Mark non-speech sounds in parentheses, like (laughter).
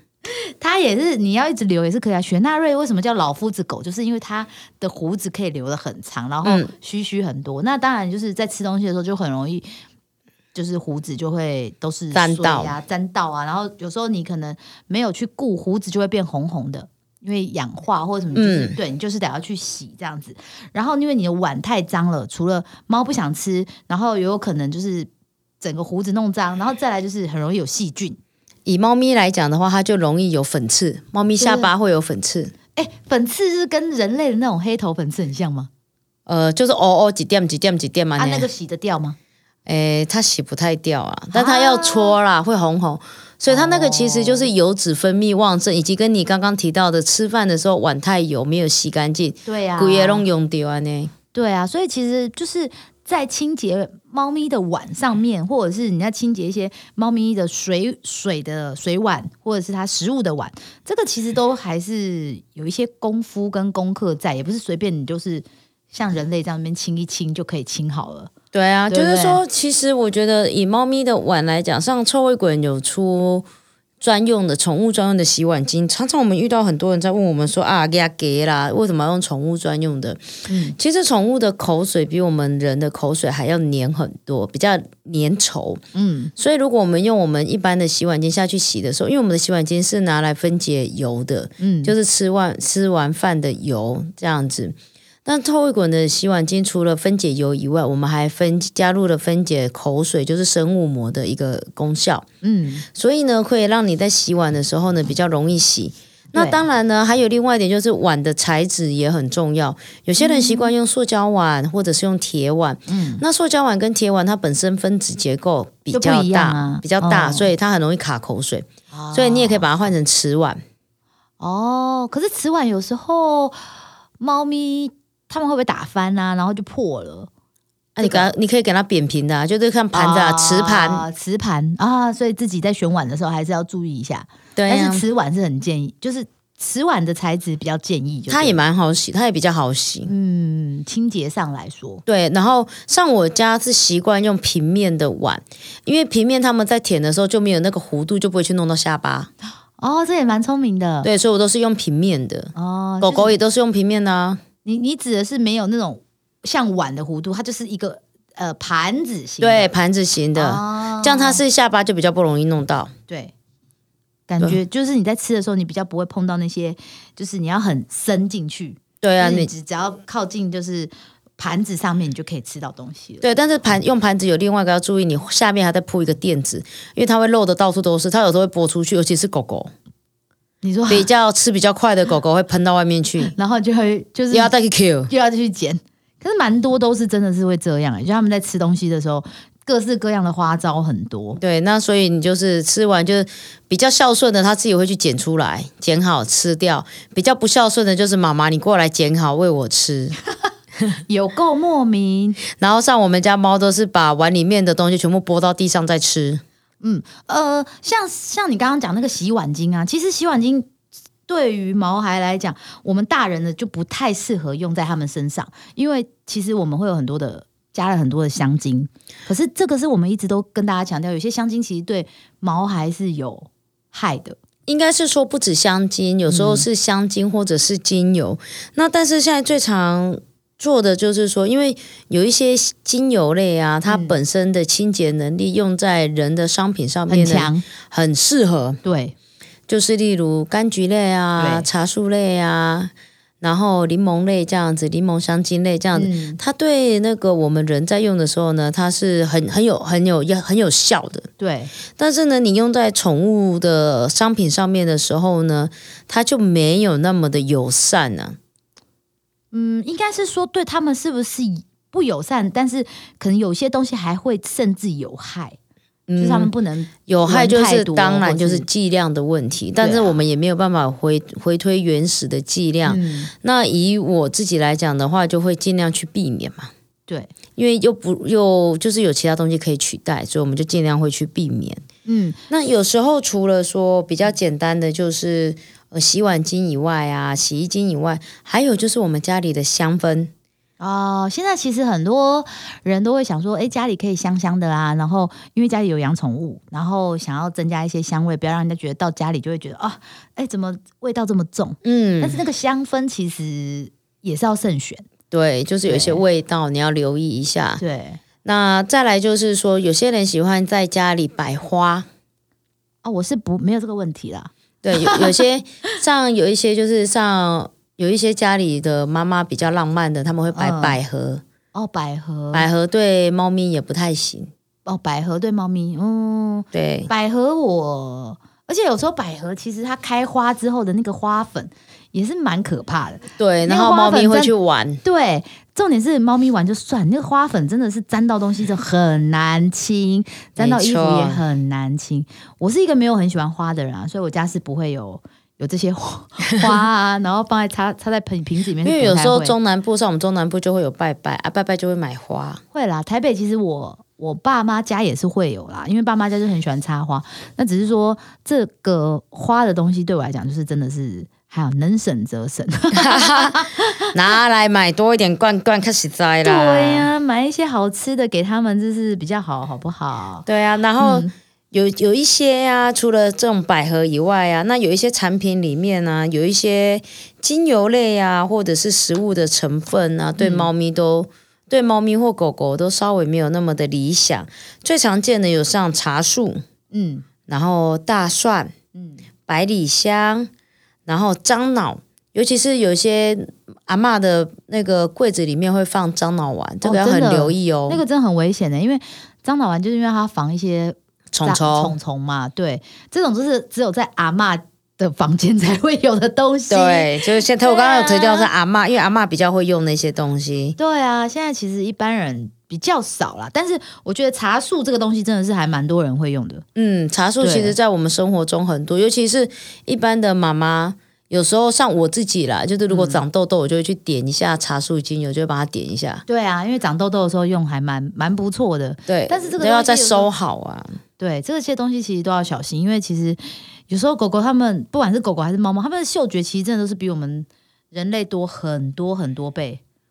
它也是你要一直留也是可以啊。雪纳瑞为什么叫老夫子狗，就是因为它的胡子可以留的很长，然后嗯须须很多。那当然就是在吃东西的时候就很容易。就是胡子就会都是沾水到啊，沾到啊，然后有时候你可能没有去顾胡子就会变红红的，因为氧化或者什么，就是、嗯对你就是得要去洗这样子。然后因为你的碗太脏了，除了猫不想吃，然后也有可能就是整个胡子弄脏，然后再来就是很容易有细菌，以猫咪来讲的话，它就容易有粉刺，猫咪下巴会有粉刺，哎，粉刺是跟人类的那种黑头粉刺很像吗？呃，就是哦哦几点几点几点嘛，啊，那那样个洗得掉吗？诶，它洗不太掉啊，但它要搓啦，会红红，所以它那个其实就是油脂分泌旺盛，以及跟你刚刚提到的吃饭的时候碗太油没有洗干净，对啊，骨也弄用掉啊呢。对啊，所以其实就是在清洁猫咪的碗上面，或者是你在清洁一些猫咪的水水的水碗，或者是它食物的碗，这个其实都还是有一些功夫跟功课在，也不是随便你就是像人类这样那边清一清就可以清好了。对啊，对不就是说，其实我觉得以猫咪的碗来讲，像臭味滚有出专用的宠物专用的洗碗巾，常常我们遇到很多人在问我们说啊，给啊给啦，为什么要用宠物专用的？嗯其实宠物的口水比我们人的口水还要黏很多，比较粘稠。嗯所以如果我们用我们一般的洗碗巾下去洗的时候，因为我们的洗碗巾是拿来分解油的，嗯，就是吃完吃完饭的油这样子。但臭味滚的洗碗巾除了分解油以外，我们还分加入了分解口水，就是生物膜的一个功效，嗯所以呢，可以让你在洗碗的时候呢比较容易洗。那对当然呢，还有另外一点就是碗的材质也很重要。有些人习惯用塑胶碗或者是用铁碗，嗯，那塑胶碗跟铁碗它本身分子结构比就不较一大，样啊比较大，哦所以它很容易卡口水。所以你也可以把它换成瓷碗。哦，可是瓷碗有时候猫咪它们会不会打翻啊，然后就破了？那、啊你给它，你可以给它扁平的、啊，就是看盘子啊，瓷盘，啊瓷盘啊，所以自己在选碗的时候还是要注意一下。对啊但呀、是瓷碗是很建议，就是瓷碗的材质比较建议就对了，它也蛮好洗，它也比较好洗。嗯清洁上来说，对，然后像我家是习惯用平面的碗，因为平面他们在舔的时候就没有那个弧度，就不会去弄到下巴。哦，这也蛮聪明的。对，所以我都是用平面的，哦，狗狗就是也都是用平面的啊。你你指的是没有那种像碗的弧度，它就是一个呃盘子型的，对，盘子型的，哦这样它是下巴就比较不容易弄到。对，感觉就是你在吃的时候，你比较不会碰到那些，就是你要很伸进去，对啊，就是你你只只要靠近就是盘子上面，你就可以吃到东西了。对，但是盘用盘子有另外一个要注意，你下面还在铺一个垫子，因为它会漏的到处都是，它有时候会拨出去，尤其是狗狗。你 (laughs) 说，比较吃比较快的狗狗会喷到外面 (laughs)，去然后就会就是又要再去 Q。 (laughs) 又要去捡，可是蛮多都是真的是会这样、欸，就他们在吃东西的时候，各式各样的花招很多。对，那所以你就是吃完就是比较孝顺的，它自己会去捡出来，捡好吃掉；比较不孝顺的，就是妈妈你过来捡好喂 (laughs) 我吃。有够莫名。然后像我们家猫都是把碗里面的东西全部拨到地上再吃。 (laughs) 呃，像像你刚刚讲那个洗碗巾啊，其实洗碗巾对于毛孩来讲，我们大人的就不太适合用在他们身上，因为其实我们会有很多的加了很多的香精，可是这个是我们一直都跟大家强调，有些香精其实对毛孩是有害的。应该是说不止香精，有时候是香精或者是精油。那但是现在最常做的就是说，因为有一些精油类啊，它嗯本身的清洁能力用在人的商品上很面呢，强，很适合。对，就是例如柑橘类啊、对茶树类啊，然后柠檬类这样子，柠檬香精类这样子。嗯，它对那个我们人在用的时候呢，它是很很有很有也很有效的。对，但是呢，你用在宠物的商品上面的时候呢，它就没有那么的友善啊呢、嗯，应该是说对他们是不是不友善，但是可能有些东西还会甚至有害，就是他们嗯，不能有害就闻太是多当然就啊或是是剂量的问题，但对是啊我们也没有办法回回推原始的剂量。嗯，那以我自己来讲的话，就会尽量去避免嘛。对，因为又不又就是有其他东西可以取代，所以我们就尽量会去避免。嗯，那有时候除了说比较简单的就是呃洗碗巾以外啊，洗衣巾以外，还有就是我们家里的香氛，哦，现在其实很多人都会想说，哎，家里可以香香的啊，然后因为家里有养宠物，然后想要增加一些香味，不要让人家觉得到家里就会觉得啊，哎，怎么味道这么重？但嗯，是那个香氛其实也是要慎选，对，就是有一些对味道你要留意一下。对。那再来就是说，有些人喜欢在家里摆花，哦，我是不没有这个问题啦。对，有有些像有一些就是像有一些家里的妈妈比较浪漫的，他们会摆嗯百合，哦，百合，百合对猫咪也不太行，哦，百合对猫咪，嗯，对。百合我，而且有时候百合其实它开花之后的那个花粉也是蛮可怕的。对，那然个后花猫咪粉会真去玩。对，重点是猫咪玩就算，那个花粉真的是沾到东西就很难清，沾到衣服没错也很难清。我是一个没有很喜欢花的人啊，所以我家是不会有有这些花 (laughs) 花啊，然后放在插插在盆瓶子里面是因不太为会。有时候中南部，像我们中南部就会有拜拜啊，拜拜就会买花。会啦，台北其实我我爸妈家也是会有啦，因为爸妈家就很喜欢插花。那只是说这个花的东西对我来讲，就是真的是还有能省则 (laughs) 省。啊拿来买多一点罐罐，开始栽啦。对、呀、买一些好吃的给他们，就是比较好，好不好？对啊。然后嗯有有一些啊，除了这种百合以外啊，那有一些产品里面啊，有一些精油类啊，或者是食物的成分啊，嗯对猫咪都、对猫咪或狗狗都稍微没有那么的理想。最常见的有像茶树，嗯然后大蒜，嗯，百里香，然后樟脑，尤其是有一些阿嬷的那个柜子里面会放樟脑丸，这个要真很的留意哦。那个真的很危险的、欸因为樟脑丸就是因为它防一些虫虫虫，虫嘛。对，这种就是只有在阿嬷的房间才会有的东西。。对，就是现在我对刚啊刚有提到是阿嬷，因为阿嬷比较会用那些东西。对啊，现在其实一般人比较少啦，但是我觉得茶树这个东西真的是还蛮多人会用的。嗯，茶树对其实在我们生活中很多，尤其是一般的妈妈。有时候像我自己啦，就是如果嗯长痘痘，我就会去点一下茶树精油，就会把它点一下。对啊，因为长痘痘的时候用还蛮蛮不错的。对，但是这个都东要西再有时候收好啊。对，这些东西其实都要小心，因为其实有时候狗狗它们，不管是狗狗还是猫猫，它们的嗅觉其实真的都是比我们人类多很多很多倍。